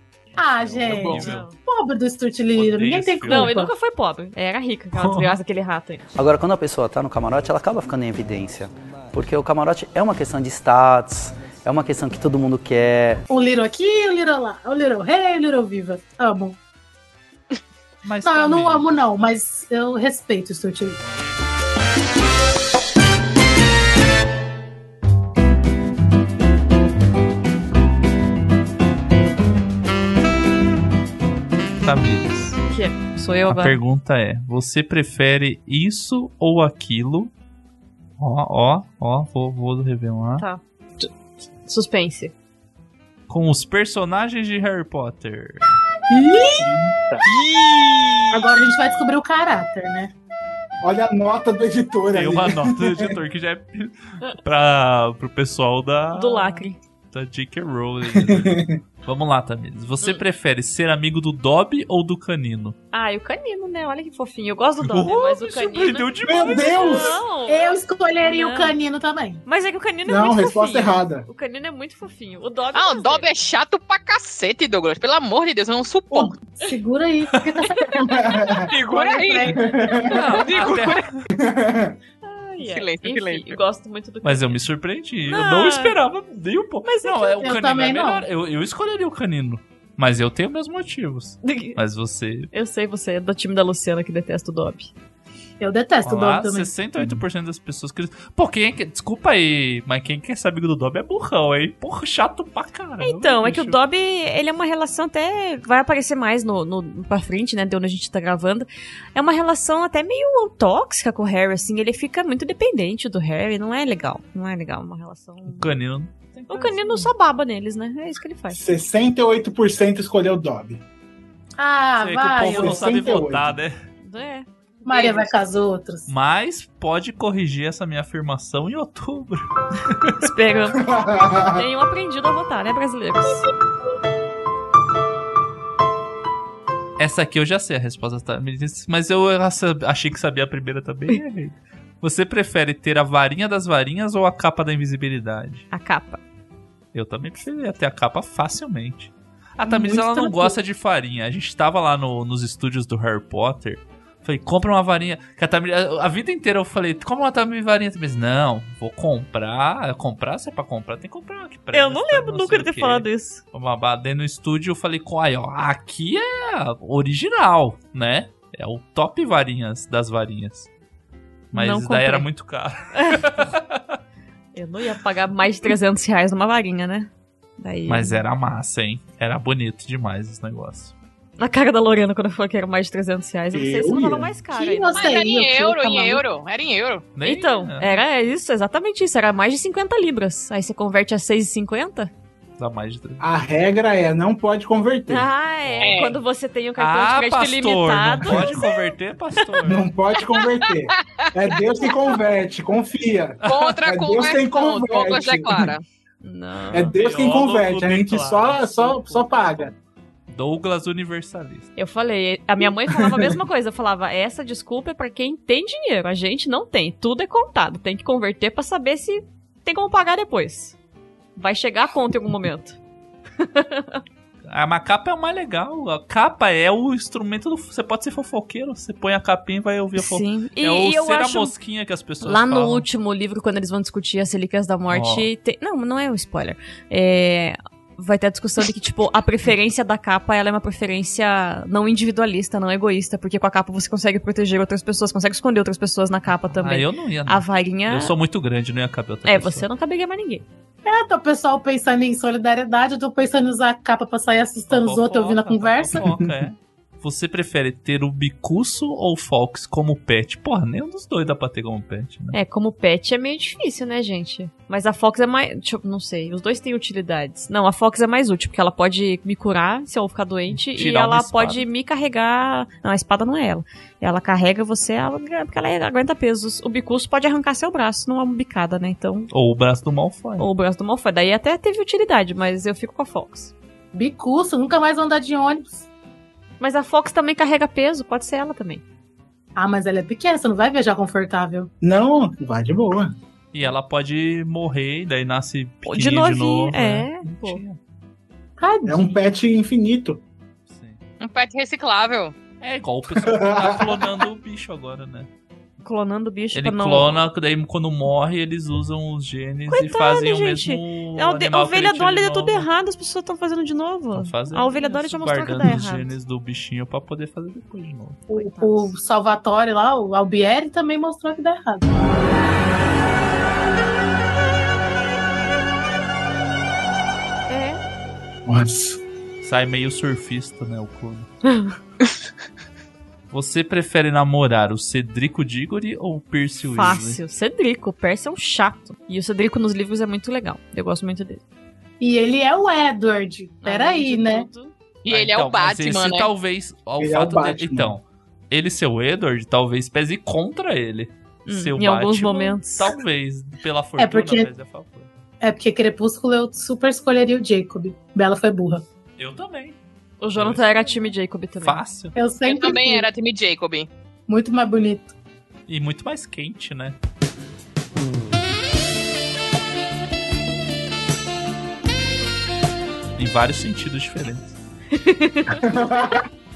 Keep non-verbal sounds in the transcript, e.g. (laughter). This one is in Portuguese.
Ah, gente. bom. Não. Pobre do Stuart Little. Odeio Ninguém esse tem filme. culpa. Não, ele nunca foi pobre. Era (laughs) rica, aquela desgraça, aquele rato aí. Agora, quando a pessoa está tá no camarote, ela acaba ficando em evidência. Porque o camarote é uma questão de status, é uma questão que todo mundo quer. Um Little aqui, um Little lá. Um Little rei, um Little viva. Amo. Mas tá Não, eu não também- amo, não. Mas eu respeito o Stuart Little. tá Tamires, Sou eu a agora. pergunta é: você prefere isso ou aquilo? Ó, ó, ó, vou, vou um revelar. Tá. Suspense. Com os personagens de Harry Potter. Agora a gente vai descobrir o caráter, né? Olha a nota do editor Tem ali. uma nota do editor que já é pra, pro pessoal Ah. da. Do lacre. Da J.K. Rowling. né? (laughs) Vamos lá, Tamires. Você prefere ser amigo do Dobby ou do Canino? Ah, e o canino, né? Olha que fofinho. (laughs) Eu gosto do Dobby, Oh, mas o me canino... é surpreendeu demais. Meu Deus! Não! Eu escolheria Não. o canino também. Mas é que o canino é Não, muito resposta fofinho. errada. O canino é muito fofinho. O Dobby... Ah, o não Dobby sei. é chato pra cacete, Douglas. Pelo amor de Deus, eu não suporto. Segura aí. Por que tá Segura aí. Não, até- Ai, é. Silêncio, Enfim, silêncio. eu gosto muito do Mas eu me surpreendi. Eu Não. não esperava nem um pouco. Mas não, é, o eu canino é também não. melhor. Eu, eu escolheria o canino. Mas eu tenho meus motivos. canino. Mas você. Eu sei, você é do time da Luciana que detesta o Dobby. Eu detesto o Lá, Dobby também. 68% das pessoas que. Pô, quem é que. Desculpa aí, mas quem quer ser amigo do Dobby é burrão, hein? Porra, chato pra caramba. Então, é que o bicho. Dobby, ele é uma relação até. Vai aparecer mais no, no pra frente, né? De onde a gente tá gravando. É uma relação até meio tóxica com o Harry, assim. Ele fica muito dependente do Harry. Não é legal. Não é legal uma relação. O Um canino. O canino só baba neles, né? É isso que ele faz. 68% escolheu Dobby. Ah, Sei é que o vai. povo não sabe 68. votar, né? É. Maria vai com as outras. Mas pode corrigir essa minha afirmação em outubro. Esperamos. Tenham aprendido a votar, né, brasileiros? Essa aqui eu já sei a resposta, tá? Me disse- mas eu essa- achei que sabia a primeira também. e errei. Você prefere ter a varinha das varinhas ou a capa da invisibilidade? A capa. Eu também preferia ter a capa facilmente. A Tamiris, Muito ela não tranquilo. gosta de farinha. A gente tava lá no- nos estúdios do Harry Potter. Falei, compra uma varinha. Que a, Tamiris, a, a vida inteira eu falei, como uma Tamiris varinha? Tamiris, não, vou comprar. Comprar, se é pra comprar, tem que comprar uma que presta, Eu não lembro sei nunca o de ter quê." falado isso. babá dentro no estúdio, eu falei com aí, ó, aqui é original, né? É o top varinhas das varinhas. Mas Não daí era comprei. muito caro. Eu não ia pagar mais de 300 reais numa varinha, né? Daí... Mas é. era massa, hein? Era bonito demais esse negócio. Na cara da Lorena, quando eu falei que era mais de 300 reais, eu não sei se Eu não tava ia. mais caro. Que ainda. você Mas era em ia, que euro, tá em maluco? euro, era em euro. Nem- é. então, era isso, exatamente isso. Era mais de 50 libras. Aí você converte a 6,50? Dá mais de três. A regra é, não pode converter. Ah, é. Quando você tem um cartão de Ah, crédito pastor, limitado. não pode converter, pastor. Não pode converter. É Deus que converte, confia. Contra é Deus quem conversão, Douglas converte. declara. Não. É Deus quem Teólogo converte, a gente só, declara. só, só paga. (laughs) Douglas Universalista. Eu falei, a minha mãe falava a mesma coisa. Eu falava, essa desculpa é pra quem tem dinheiro. A gente não tem. Tudo é contado. Tem que converter pra saber se tem como pagar depois. Vai chegar a conta em algum momento. Ah, mas A capa é o mais legal. A capa é o instrumento do. Você pode ser fofoqueiro, você põe a capinha e vai ouvir a fofoca. Sim. E- é o e eu ser acho- a mosquinha que as pessoas Lá no falam. último livro, quando eles vão discutir as Relíquias da Morte, Ó. tem- não, não é um spoiler. É, Vai ter a discussão de que, tipo, a preferência da capa ela é uma preferência não individualista, não egoísta, porque com a capa você consegue proteger outras pessoas, consegue esconder outras pessoas na capa Ah, também. eu não ia. não. A varinha. Eu sou muito grande, não ia caber outra É, pessoa. você não caberia mais ninguém. É, tá o pessoal pensando em solidariedade, eu tô pensando em usar a capa pra sair um assustando os outros ouvindo a conversa. Tá Fofoca, é. Você prefere ter o bicuço ou o Fox como pet? Porra, nenhum dos dois dá pra ter como pet, né? É, como pet é meio difícil, né, gente? Mas a Fox é mais. Deixa eu- não sei, os dois têm utilidades. Não, a Fox é mais útil, porque ela pode me curar se eu ficar doente Tirar e uma ela espada. pode me carregar. Não, a espada não é ela. Ela carrega você, ela- porque ela aguenta pesos. O bicuço pode arrancar seu braço numa bicada, né? Então. Ou o braço do Malfoy. Ou o braço do Malfoy. Daí até teve utilidade, mas eu fico com a Fox. Bicuço, nunca mais vou andar de ônibus. Mas a Fox também carrega peso, pode ser ela também. Ah, mas ela é pequena, você não vai viajar confortável. Não, vai de boa. E ela pode morrer, e daí nasce pequenininho De de, novinho, novo. né? é. pô. É um pet infinito. Um pet reciclável. É igual o pessoal que tá clonando o bicho agora, né? Clonando o bicho Ele pra Tipo, não. clona, daí quando morre, eles usam os genes e Coitado, fazem gente. É o mesmo. A ode- a animal que ovelha ele tinha Dolly de deu tudo novo. errado, as pessoas estão fazendo de novo. Tá fazendo a ovelha isso, Dolly já mostrou que dá guardando os errado. genes do bichinho pra poder fazer depois de novo. O, o Salvatore lá, o Albieri, também mostrou que dá errado. É. Nossa. Sai meio surfista, né, o clone. Você prefere namorar o Cedrico Diggory ou o Percy Weasley? Fácil. Cedrico. O Percy é um chato. E o Cedrico nos livros é muito legal. Eu gosto muito dele. E ele é o Edward. Ah, Peraí, né? E Ah, ele é então, o mas Batman, esse né? talvez... O Ele é o fato dele- Batman. então, ele ser o Edward talvez pese contra ele. Hum, Seu em alguns Batman, momentos. Talvez, pela fortuna, porque- pese a favor. É porque Crepúsculo eu super escolheria o Jacob. Bela foi burra. Eu também. O Jonathan era time Jacob também. Fácil. Eu Eu sempre também fui. era time Jacob. (laughs) Eu muito mais bonito. E muito mais quente, né? Em vários sentidos diferentes.